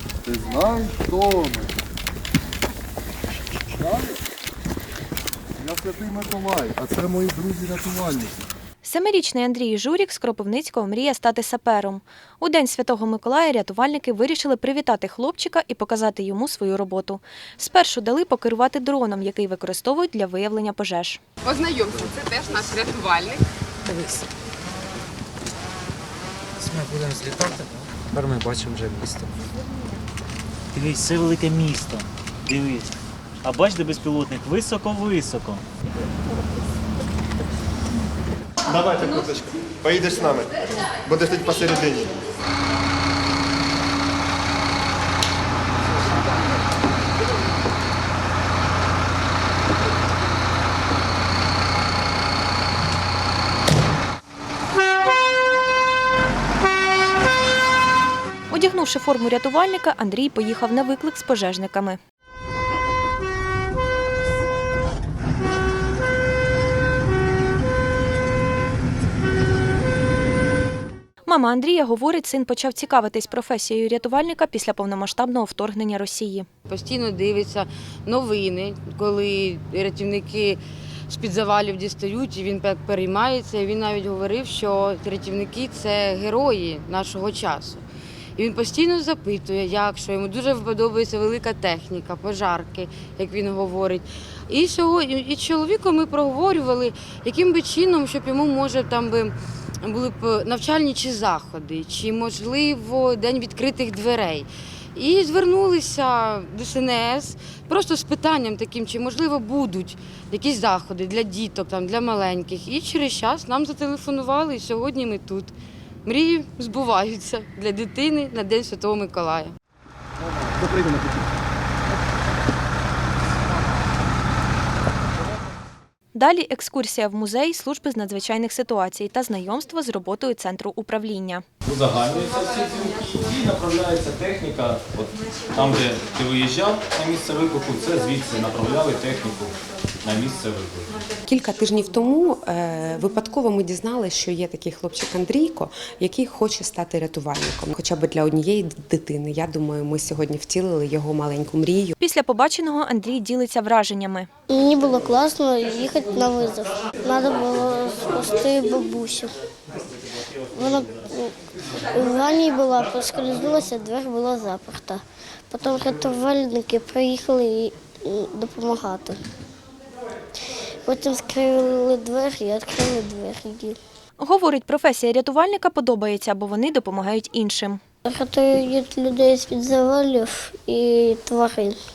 Ти знаєш, хто ми? Я святий Миколай, а це мої друзі-рятувальники. Семирічний Андрій Журік з Кропивницького мріє стати сапером. У день Святого Миколая рятувальники вирішили привітати хлопчика і показати йому свою роботу. Спершу дали покерувати дроном, який використовують для виявлення пожеж. Познайомся, це теж наш рятувальник. Ми будемо злітати. Тепер ми бачимо вже місто. Дивись, це велике місто. Дивись. А бач, де безпілотник високо-високо. Давайте, куточка, Поїдеш з нами. Будеш тут посередині. Одягнувши форму рятувальника, Андрій поїхав на виклик з пожежниками. Мама Андрія говорить, син почав цікавитись професією рятувальника після повномасштабного вторгнення Росії. Постійно дивиться новини, коли рятівники з-під завалів дістають, і він переймається. Він навіть говорив, що рятівники це герої нашого часу. І він постійно запитує, як що йому дуже подобається велика техніка, пожарки, як він говорить. І сьогодні і чоловіком ми проговорювали, яким би чином, щоб йому може там би були б навчальні чи заходи, чи можливо день відкритих дверей. І звернулися до СНС просто з питанням таким, чи можливо будуть якісь заходи для діток, там, для маленьких. І через час нам зателефонували, і сьогодні ми тут. Мрії збуваються для дитини на День Святого Миколая. Далі екскурсія в музей служби з надзвичайних ситуацій та знайомство з роботою центру управління. узагальнюються всі і направляється техніка. От там, де ти виїжджав на місце виклику, це звідси направляли техніку на місце виклику. Кілька тижнів тому е, випадково ми дізналися, що є такий хлопчик Андрійко, який хоче стати рятувальником, хоча б для однієї дитини. Я думаю, ми сьогодні втілили його маленьку мрію. Після побаченого Андрій ділиться враженнями. Мені було класно їхати на визов. Треба було спасти бабусю. Вона в ванні була, поскользнулася, двері була заперта. Потім рятувальники приїхали допомагати. Потім скрили двері і відкрили двері. Говорить, професія рятувальника подобається, бо вони допомагають іншим. Рятують людей з-під завалів і тварин.